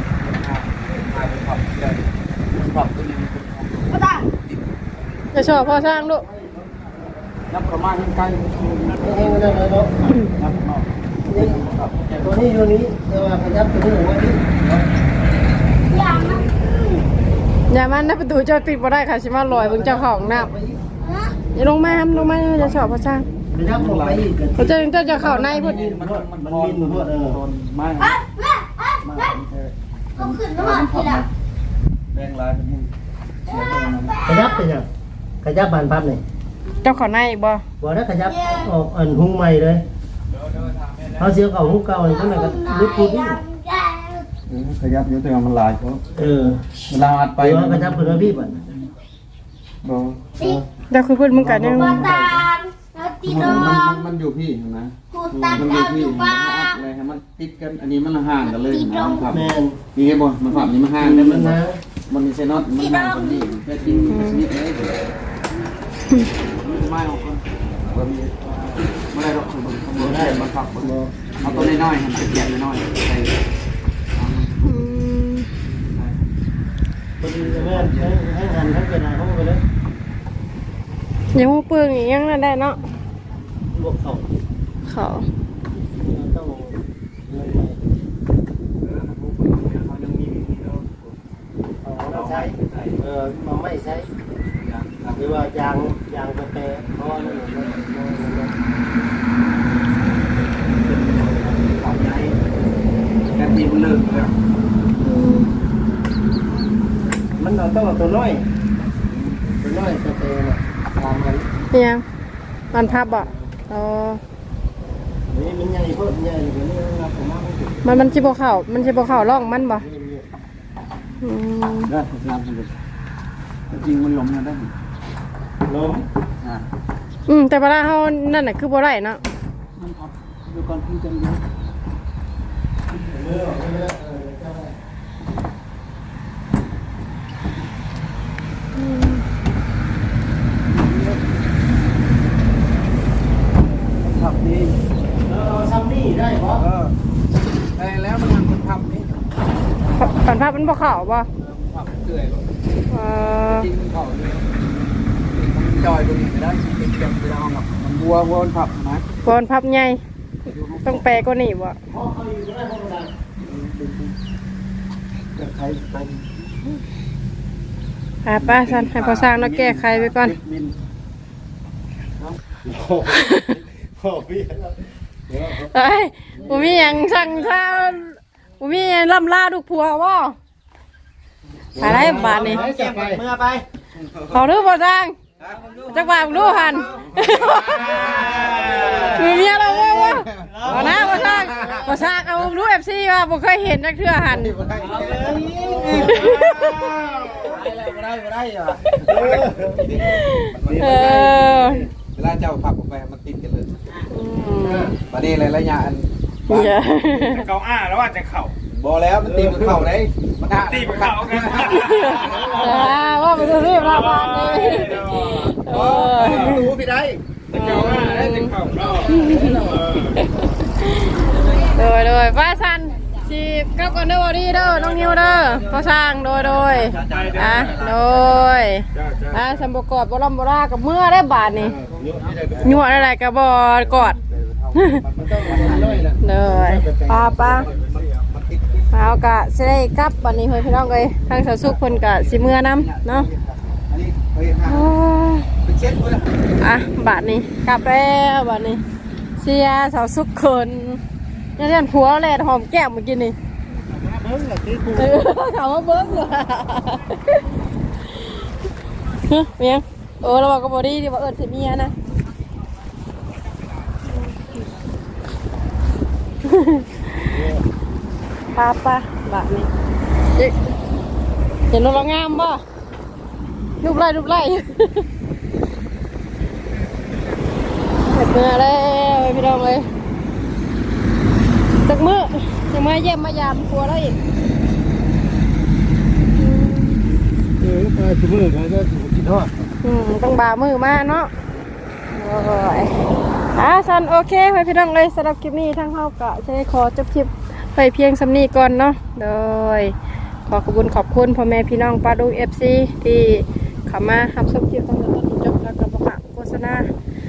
มาเป็นผับเลยผับตัวนี้เป็นของ ก็ได้ จะชอบพ่อสร้างลูกนับประมาณใกล้เองเลยเนาะนับตัวนี้ตัวนี้แต่ว่าขยับตัวนี้หัวนี้อย่างนั้นอย่ามันนะประตูเจ้าปิดบ่ได้ค่ะชิมาลอยเบิ่งเจ้าของน้นะำอย่าลงมาครับลงมาจะชอบพ่อสร้างขยับลงไปอีกเขาจะเจ้าจะเข้าในพุ่นมันมันมันบินพวกเออไม้เฮ้ยเฮ้ยเฮ้ยเฮ้ยเขาขึ้นมาหอดทีละแดงลายเป็นเสียงมันขยับเป็นยัง ขยับบานพับนี่เจ้าเข้าในอีกบ่บ่ได้ขยับออกอันหุ้งใหม่เลยเขาเสียเก่าหุ้งเก่านี่เท่านั้นก็ลุกพูดนี่ขยับเยอะแต่มันลายเขาเออเวลาอัดไปไปว่าขยับเพิ่นว่าพี่บัดบ่เจ้าคือเพิ่นมึงกันยังปตานแล้วตีมันน้อมันงมันอยู่พี่นะหูตัดมันอเอายู่พี่อยู่มันบ้าอัดเลยให้มันติดกันอันนี้มันห่างกันเลยนะมันผับแม่นนี่ไงบ่มันผับนี่มันห่างมัได้นมันนะมันมีเซนอตมันห่างกันนี่แค่จริงมันสนิทเลยมัน ไม่ออกกันบ่มีไม่ได้หรอกมันมันได้มันผับมันเอาตัวน้อยๆมันจะแยกน้อยๆใส่อืมคนแม่นให้หันทั้งเป็นอะไรเขาไปเลยยังหูเปื้องอีกยังนั่นได้เนาะบวกสองเขาต้องใช้เออมันไม่ใช้ห รือว่ายางยางกาแฟเพราะว่านั่นมันแค่ทีมันเลิกเลยมันเราต้องเอาตัวน้อยตัวน้อยกาแฟน่ะตามมันเป็นยังมันพับอะอ๋อนี่มันใหญ่เพิ่มใหญ่กว่านี้นะผมว่ามันถึงมันมันสิบเข้ามันสิบเข้าร่องมันบ่อืมได้พยายามสำเร็จจริงมันหลงกันได้ ล้มอ่าอืมแต่เวลาเฮานั่นน่ะคือบ่ได้เนาะมันพับดูก่อนพี่จังเดียวเมื่อเมื่อเออจะพับนี่เราทำนี่ได้ปะเออได้แล้วมันมันพับนี่ปันพับมันบ่เข้าบ่พับเกลื่อยเออจริงมันเข้าเลยมัน จอยตัวนี้ไม่ได้ติดกันไปแล้วแบบมันวัววัวมันพับนะบอนพับใหญ่ดูมันต้องแปลก็นี่บ่พ่อเขาอยู่ได้พ่อดังจะใครต้มอ่าป้าสันให้พอสร้างแล้วแก้ไขไปก่อน มินโอ้โหพี่เฮ้ยผมมีอย่างสั่งข้าวผมมีหยังล่ำลาลูกผัวว่าอะไรบาทนี่จะไปเมื่อไป ขอรู้พอสร้าง จักบาทรู้หันมีเมียเราว่าวะเอานะพอสร้างพอสร้างเอารู้เอฟซีว่าผมเคยเห็นนักเทื่อหันได้บ่ได้อะเออเวลาเจ้าพับออกไปมันติดกันเลยอืมประเด็นอะไรระยะอันเดี๋ยวเกาอ้าแล้วว่าจะเข่าบอแล้วมันตีมันเข้าได้มันอะตีมันเข้ากันอ่าว่า ไปดูรีบราบานเลยเออรู้พี่ได้เกาอ้าแล้วจะเข่าเนาะโดยโดยป้าสันชีบกับกันเด้อวอดี้เด้อน้องนิวเด้อพอสร้างโดยโดยอะโดยอะสมบกอดบลอมบรากับเมื่อได้บาทนี่ยั่วอะไรกับบกอดเลยป้าป้า เอากะสิได้กลับบันนี้เฮ้ยพี่น้องเลยทางสาวสุขเพิ่นกะสิเมื่อน้ำเนาะอะบาทนี้กลับแล้วบาทนี้เสียสาวสุขคนนี่เรียนผัวแลดหอมแก้มเมื่อกี้นี่เบิ้งละที่าเบิ้งเลยเฮ้ยเมียงเออเราบอกกับบอดี้ที่ว่าเอิญสิเมียนะ ป้าป้าบาทนี้เอ๊ะเห็นเรางามป่ะรูปไล่รูปไล่เห็ดเมื่อแล้วพี่น้องเลยจากมือจากมือเยี่ยมมายามครัวแล้วอีกเออไปชั่วโมงแล้วก็กินทอดอืมต้องบามือมาเนาะโอ้ยอะสันโอเคไปพี่น้องเลยสำหรับคลิปนี้ทั้งเฮากะจะได้ขอจบคลิป ไปเพียงสำนีก่อนเนาะโดยขอขอบคุณขอบคุณพ่อแม่พี่น้องปาดุเอฟซีที่เข้ามาทำชมคลิปตั้งแต่ต้นจนจบแล้วก็บอกโฆษณา